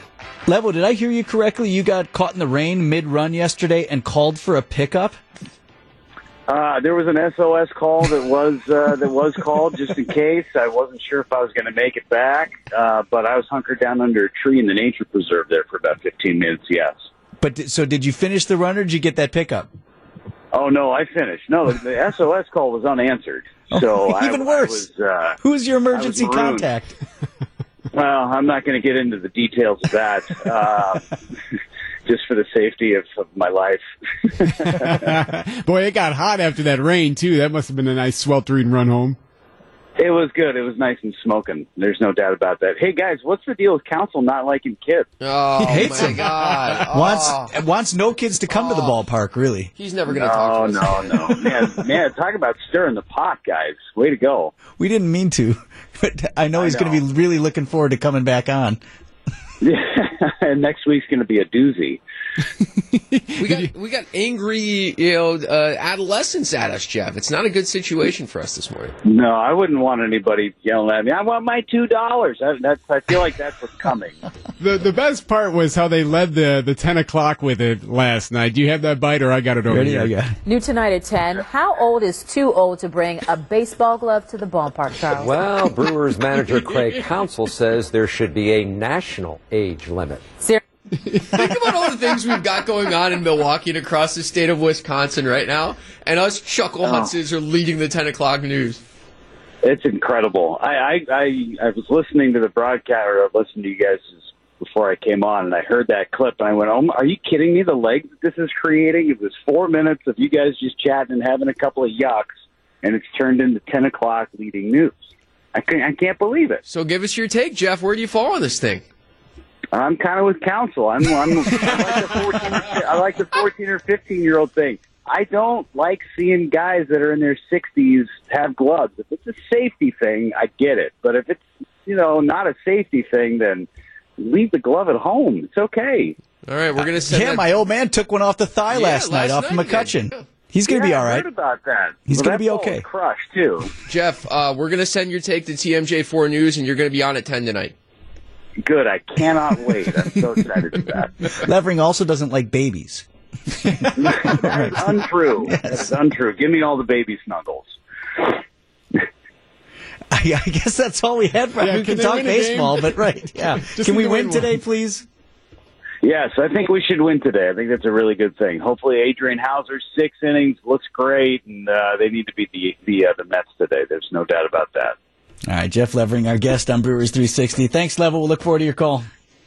Levo, did I hear you correctly? You got caught in the rain mid run yesterday and called for a pickup? Uh, there was an SOS call that was uh, that was called just in case. I wasn't sure if I was going to make it back, uh, but I was hunkered down under a tree in the nature preserve there for about 15 minutes. Yes. But di- so did you finish the run or did you get that pickup? Oh no, I finished. No, the SOS call was unanswered. So I- Oh, even I, worse. was, uh, Who's your emergency marooned. contact? well, I'm not going to get into the details of that, uh, just for the safety of, of my life. Boy, it got hot after that rain too. That must have been a nice sweltering run home. It was good. It was nice and smoking. There's no doubt about that. Hey guys, what's the deal with council not liking kids? Oh hates my him. god! Ah. Oh, wants wants no kids to come to the ballpark, really. he's never going to talk Oh to no, us. no, man, man, talk about stirring the pot, guys. Way to go. We didn't mean to, but I know he's know. going to be really looking forward to coming back on. and next week's going to be a doozy. We got we got angry, you know, uh, adolescents at us, Jeff. It's not a good situation for us this morning. No, I wouldn't want anybody yelling at me. I want my two dollars. That's. I feel like that's what's coming. The the best part was how they led the the ten o'clock with it last night. Do you have that bite or I got it over Ready? here? Yeah. New tonight at 10. How old is too old to bring a baseball glove to the ballpark, Charles? Well, Brewers manager Craig Council says there should be a national age limit. Ser- Think about all the things we've got going on in Milwaukee and across the state of Wisconsin right now, and us chuckle hunses are leading the ten o'clock news. It's incredible. I I, I, I was listening to the broadcast, or I listened to you guys before I came on, and I heard that clip, and I went, "Oh, my- are you kidding me? The legs that this is creating. It was four minutes of you guys just chatting and having a couple of yucks, and it's turned into ten o'clock leading news. I can't, I can't believe it. So give us your take, Jeff. Where do you fall on this thing? I'm kind of with counsel. I'm, I'm I like the 14, or- I like the 14 or 15 year old thing. I don't like seeing guys that are in their 60s have gloves. If it's a safety thing, I get it. But if it's you know not a safety thing, then leave the glove at home. It's okay. All right, we're going to send Yeah, that- my old man took one off the thigh Yeah, last night last off night, McCutcheon. yeah. He's going to be Yeah, I all right. heard about that. He's Well, gonna that be ball was okay. Crushed too. Jeff, uh, we're going to send your take to TMJ4 News, and you're going to be on at 10 tonight. Good. I cannot wait. I'm so excited for that. Levering also doesn't like babies. That is untrue. That is untrue. Give me all the baby snuggles. I, I guess that's all we had. For, Yeah, we can can they talk win a game? baseball, but right, yeah. Just can we need to win win today, one. please? Yes, I think we should win today. I think that's a really good thing. Hopefully, Adrian Hauser six innings looks great, and uh, they need to beat the the uh, the Mets today. There's no doubt about that. All right, Jeff Levering, our guest on Brewers 360. Thanks, Level. We'll look forward to your call.